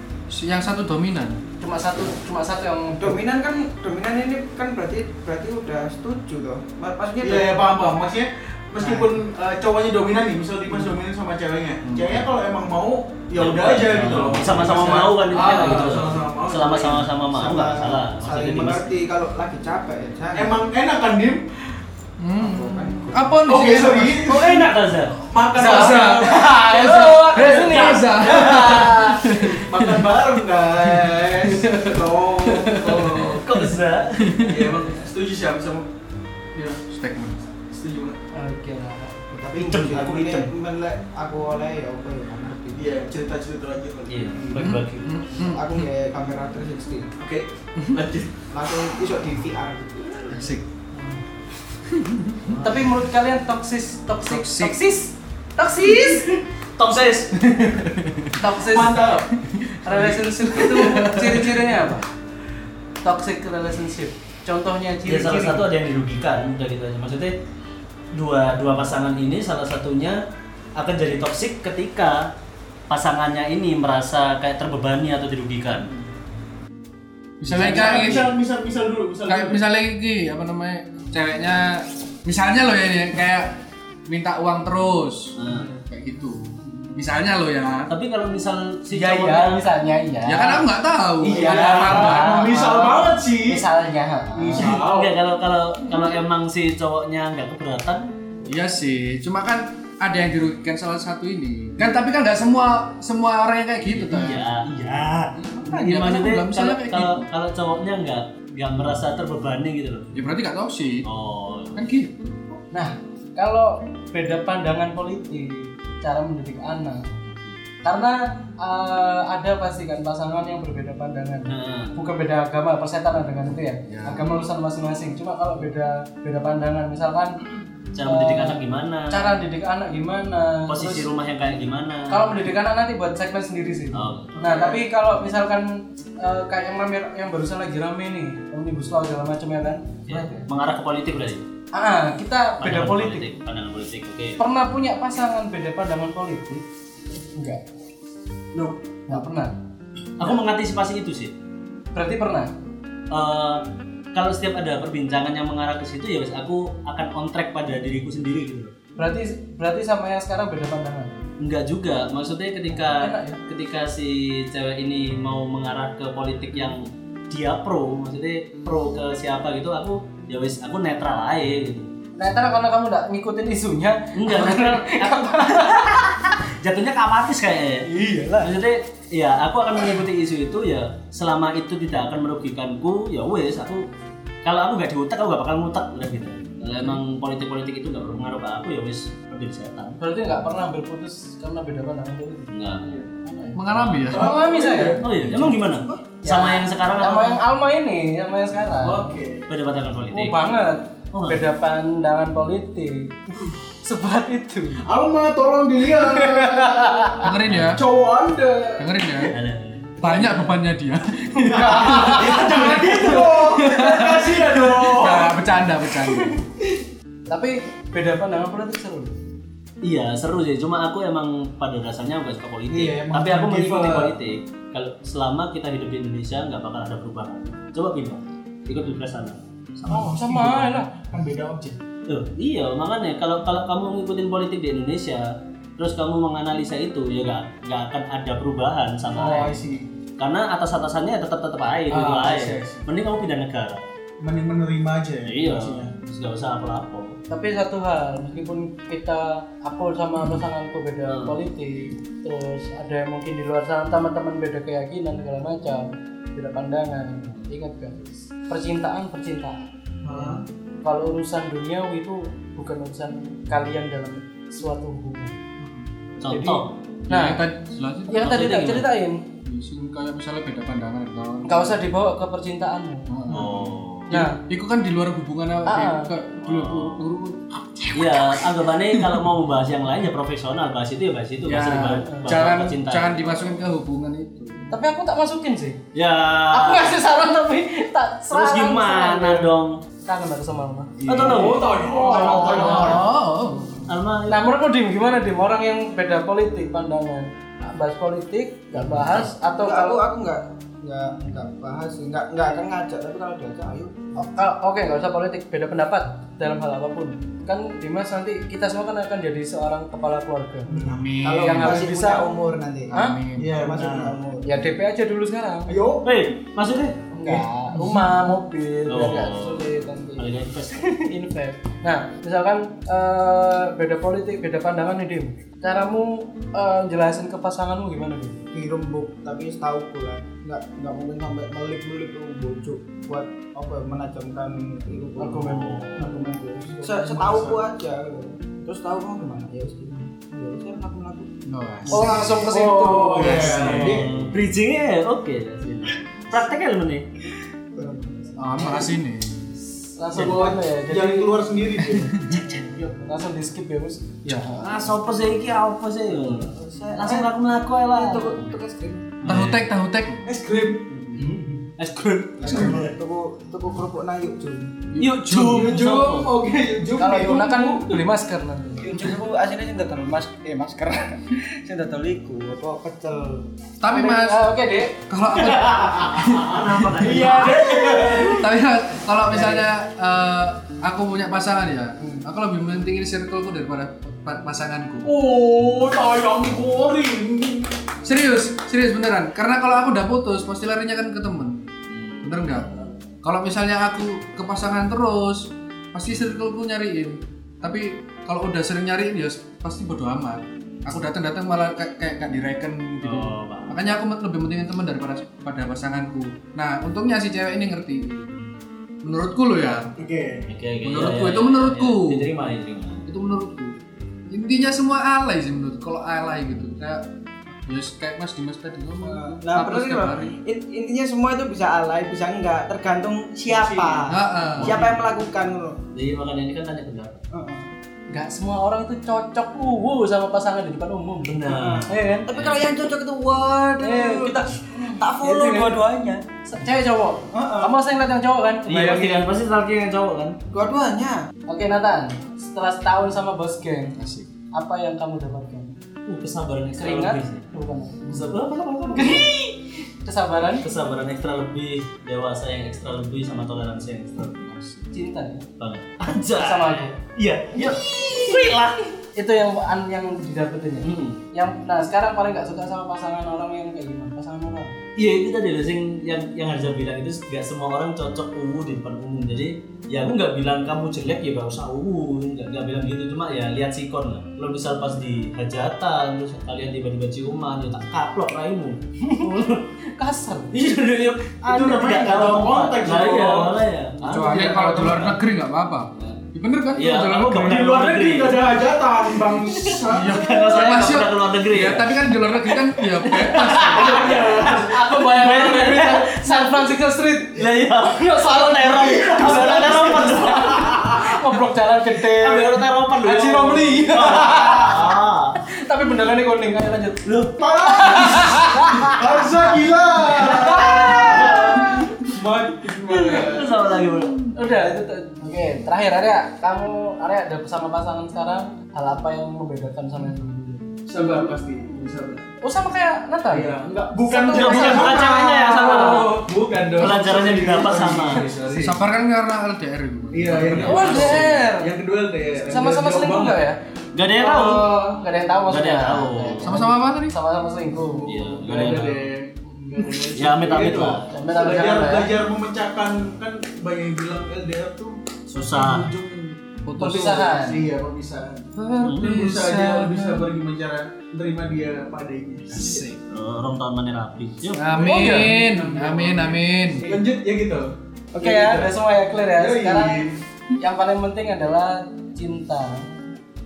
si- yang satu dominan cuma satu cuma satu yang dominan kan dominan ini kan berarti berarti udah setuju loh Ma- maksudnya Iya, ya, paham, paham. Maksudnya meskipun eh, Nah. cowoknya dominan nih, misal Dimas dominan sama ceweknya. Hmm. Ceweknya kalau emang mau ya udah aja gitu loh. kan, Sama-sama Masalah. mau kan intinya Ah, kayak gitu. Sama-sama mau. Selama sama-sama mau Sama- nggak salah. Maksudnya saling di mas- mengerti kalau lagi capek ya jangan. Emang enak kan, Dim? hmm. Bukan. apa nih Oke, sih? iya, sorry. Oh enak Kaza. Makan Zaza. bareng. Dari sini. Makan bareng, guys. Tuh. tuh. Kok Za? Iya, emang setuju sih aku sama Iya, Statement. setuju banget. oke lah tapi Icem, ini- aku ini icem. melek- aku oleh ya apa ya nggak ngerti. Hmm. Iya, cerita-cerita aja gitu. kali. Iya, bagi-bagi. aku kayak kamera 360 Oke, lanjut. langsung iso di VR gitu Asik. tapi menurut kalian toksis toksis Toxic. toksis toksis Toksis. toksis Mantap. relationship itu ciri-cirinya apa toxic relationship contohnya Ya ciri-ciri salah satu ada yang dirugikan udah gitu aja. Maksudnya dua dua pasangan ini salah satunya akan jadi toksik ketika pasangannya ini merasa kayak terbebani atau dirugikan. Misalnya kayak gitu, misal, misal, misal dulu, misal. kayak dulu. misalnya gini apa namanya ceweknya misalnya loh ya ya, kayak minta uang terus Hmm. kayak gitu misalnya loh ya Tapi kalau misal si iya iya cowoknya- misalnya iya ya kan aku nggak tahu kan? Iya. Apa-apa. Ah, misal banget sih. misalnya Iya. Misal. Enggak, kalau kalau kalau emang si cowoknya nggak keberatan, iya sih cuma kan ada yang dirugikan salah satu ini kan tapi kan nggak semua semua orang yang kayak gitu tuh iya. Iya. Iya, maksudnya kan? kalau Misalnya kayak kalau, gitu. kalau cowoknya nggak nggak merasa terbebani gitu loh. ya berarti nggak tahu sih Oh. kan gitu nah kalau beda pandangan politik cara mendidik anak karena eh, ada pasti kan pasangan yang berbeda pandangan Nah, bukan beda agama persetanan dengan itu ya, Ya. agama urusan masing-masing cuma kalau beda beda pandangan misalkan cara mendidik Eh, anak gimana? cara mendidik anak gimana Posisi terus rumah yang kayak gimana? kalau mendidik anak nanti buat segmen sendiri sih Oh. nah tapi kalau misalkan eh, kayak yang rame, yang barusan lagi rame nih omnibus law segala macam ya kan Ya, mengarah ke politik berarti. ah kita beda Pandangan politik. Pandangan politik. Oke. pernah punya pasangan beda pandangan politik enggak no enggak pernah Aku mengantisipasi itu sih. berarti pernah Eh, kalau setiap ada perbincangan yang mengarah ke situ ya wes aku akan on track pada diriku sendiri gitu loh. berarti berarti sama yang sekarang beda pandangan Enggak juga, maksudnya ketika Enak ya? ketika si cewek ini mau mengarah ke politik yang dia pro, maksudnya pro ke siapa gitu, aku ya wis aku netral aja gitu. nah ntar karena kamu nggak ngikutin isunya Enggak netral. aku- Jatuhnya ke apatis kayaknya. iyalah Maksudnya ya aku akan mengikuti isu itu ya selama itu tidak akan merugikanku ya wis aku kalau aku nggak diutak aku nggak bakal ngutak udah gitu. Hmm. Kalau emang politik-politik itu nggak berpengaruh ke aku ya wis berdiri setan. berarti nggak pernah ambil putus karena beda pandangan politik Enggak. mengalami ya mengalami saya Oh iya, emang gimana? Sama yang sekarang Ya, sama apa? yang Alma ini sama yang sekarang Oke. Perdebatan Oh politik. banget. Oh. Beda pandangan politik. Seberat itu. Alma tolong dilihat dengerin ya cowok Anda. dengerin ya Ada. banyak bebannya dia Jangan gitu dong. Kasih ya dong. nah, bercanda bercanda Tapi beda pandangan politik seru. Iya, seru sih. Cuma aku emang pada dasarnya gak suka politik. Iya, emang Tapi aku believer. mengikuti politik. Kalau selama kita hidup di Indonesia nggak bakal ada perubahan. Coba pindah, ikut pilpres sana. Oh, sama enak. Kan beda objek. Loh, iya makanya kalau kalau kamu ngikutin politik di Indonesia, terus kamu menganalisa itu ya nggak nggak akan ada perubahan sama Oh, I aja. see. Karena atas atasannya tetap tetap aja, itu Ah, I aja. see, I see. Mending kamu pindah negara. Mending menerima aja ya. Iya, maksudnya. terus nggak usah apa-apa. Tapi satu hal, meskipun kita aku sama pasanganku beda Hmm. politik, terus ada yang mungkin di luar sana teman-teman beda keyakinan segala macam, beda pandangan. Ingat guys, percintaan percintaan. Hmm. Hah? Kalau urusan duniawi itu bukan urusan kalian dalam suatu hubungan. Contoh. Nah, nah kita jelasin yang tadi tak ceritain, Sing kayak misalnya beda pandangan gitu. kawan nggak usah dibawa ke percintaanmu. Hmm. Oh. Nah, itu kan di luar hubungan apa Ah. Di- ke di luar hubungan Iya, anggapannya kalau mau membahas yang lain ya profesional, bahas itu ya bahas itu, ya bahas itu bahas- bahas jangan apa cinta. jangan dimasukin ke hubungan itu tapi aku tak masukin sih. Ya. Aku ngasih saran tapi tak Terus saran, gimana saran. dong? Kangen aku sama Alma. Atau lo? Oh, tolong. Tolong, tolong. oh Alma. ya. Nah, menurutmu Dim, gimana Dim? Orang yang beda politik pandangan. Nggak bahas politik, nggak bahas atau Enggak, aku kalau aku nggak nggak nggak bahas sih nggak nggak akan ngajak tapi kalau diajak ayo Oh, kalau- oke nggak usah politik, beda pendapat dalam hal apapun. Kan Dimas nanti kita semua kan akan jadi seorang kepala keluarga. amin kalau yang harus masih bisa. punya umur nanti Hah? amin iya masih punya umur Ya DP aja dulu sekarang. Eh. ayo Weh, maksudnya? Enggak, rumah, mobil, biar Oh. iya. nggak sulit nanti. Balik lagi, Pes. invest. Nah, misalkan eh, beda politik, beda pandangan nih, Dim. Caramu eh, jelasin ke pasanganmu gimana, Dim? dirembuk tapi setahu aku lah nggak nggak mungkin sampai melip melip rumbuk cuk buat apa menajamkan itu Argumen. argumen itu setahu aku aja gitu. terus tahu mau gimana ya wis gini. ya wis kan aku laku No, Oh, langsung ke situ. Oh, iya. Hmm, Bridgingnya ya oke. Prakteknya lu nih. ah makasih nih Langsung gimana Iya. ya? Jadi Jangan keluar sendiri dia. yuk, langsung di skip ya, Bos. ya Ah, sopo sih iki apa sih? Langsung aku melaku ae lah. tuku tuku es krim tahu tek tahu tek Es krim. Es krim. tuku tuku kerupuk nayuk cuy Yuk, jum, Jom, oke, jom. Kalau jom. Yuna kan beli masker nanti. Cukup aslinya sing dodol mas eh masker. Sing dodol iku apa pecel. tapi mas Eh, oke, Dek. kalau aku Iya. tapi Mas, kalau misalnya eh, aku punya pasangan ya aku lebih mementingin circleku daripada pa- pasanganku Oh, sayang goreng. serius serius beneran karena kalau aku udah putus pasti larinya kan ke temen bener nggak kalau misalnya aku ke pasangan terus pasti circleku nyariin tapi kalau udah sering nyariin ya pasti bodo amat aku datang datang malah kayak kayak nggak direken gitu Oh, Pak. makanya aku lebih pentingin teman daripada pada pasanganku nah untungnya si cewek ini ngerti menurutku lo ya Oke. Oke, oke. Iya, Menurutku, itu iya, menurutku. iya. Diterima, diterima. itu menurutku intinya semua alay sih menurut kalau alay gitu kayak ya kayak mas Dimas tadi ngomong Upload Nah, bener sih, setiap Bang. hari. In- intinya semua itu bisa alay, bisa enggak, tergantung siapa. Heeh. Siapa yang melakukan ngono. Jadi makanya ini kan tanya pendapat. Enggak semua orang itu cocok uwu sama pasangan di depan umum. Benar. Iya kan? Tapi kalau yang cocok itu waduh, Eh, kita tak follow dua-duanya. Se- Cewek cowok. Kamu sering lihat yang cowok kan? Iya, pasti kan pasti stalking yang cowok kan. Dua-duanya. Oke, Nathan. Setelah setahun sama bos geng, Asik. apa yang kamu dapatkan? Uh, kesabaran ekstra Keringat? lebih sih. Bukan. Kesabaran apa, apa, apa? Kesabaran, Kesabaran ekstra lebih, dewasa yang ekstra lebih sama toleransi yang ekstra lebih. cinta. Banget. Anjay. Sama aku. Iya, iya. hilang itu yang an- yang didapetin ya Hmm. yang nah sekarang paling nggak suka sama pasangan orang yang kayak gimana pasangan orang iya itu tadi loh sing yang yang Harza bilang itu nggak semua orang cocok uwu di depan umum jadi ya aku nggak bilang kamu jelek ya gak usah uwu nggak nggak bilang gitu cuma ya lihat sikon lah lo misal pas di hajatan terus kalian tiba-tiba ciuman ya tak kaplok raimu kasar itu udah itu udah namanya nggak tidak tahu tahu konteks konteks, lah ya Bro. malah ya Kecuali Iya, kalau di luar negeri nggak apa-apa. Ya bener kan? Iya, Kalau di di luar aku luar negeri. negeri Iya. nggak ada hajatan bangsa karena saya nggak Masih- pernah ke luar negeri Ya, ya tapi kan di luar negeri kan ya bebas. aku bayangin kayak San Francisco Street lah ya Iya, yuk soal teror Ambil orang teropan loh ngobrol jalan Ambil gede orang teropan loh Haji Romli Ah. tapi bendarannya kuning ayo lanjut Loh, Harza gila Mati gimana? terus apa lagi bro? udah itu tuh. oke terakhir Arya kamu Arya ada bersama pasangan sekarang hal apa yang membedakan sama yang dulu Sabar pasti, sabar. oh sama kayak Nata Iya, enggak bukan Satu Enggak, bukan, bukan ceweknya ya, yang Ah. sama. Bukan dong. Pelajarannya didapat sama. Sorry, sorry. Sabar kan karena LDR itu. Iya, yang Oh, LDR. Yang kedua LDR. sama-sama Yang selingkuh kedua nggak ya Oh, Gak ada yang tahu. nggak ada yang tahu Nggak ada maksudnya yang tahu. Sama-sama apa tadi? sama-sama selingkuh Iya, Bang. gak ada yang Nggak tahu. ada yang- nggak ada yang- Ya, amit-amit Gitu. lah. Amit-amit Belajar, jangan, ya. belajar memecahkan kan banyak yang bilang LDR tuh Susah. ujung Putus. Perpisahan. Iya, perpisahan. Bisa Berpisah. aja lebih sabar gimana cara menerima dia padanya. Eh, Rong tahun mana rapi. Yuk. Amin, amin, amin. Lanjut ya gitu. Oke ya, Iya. udah semua ya clear ya. Yoi. Sekarang yang paling penting adalah cinta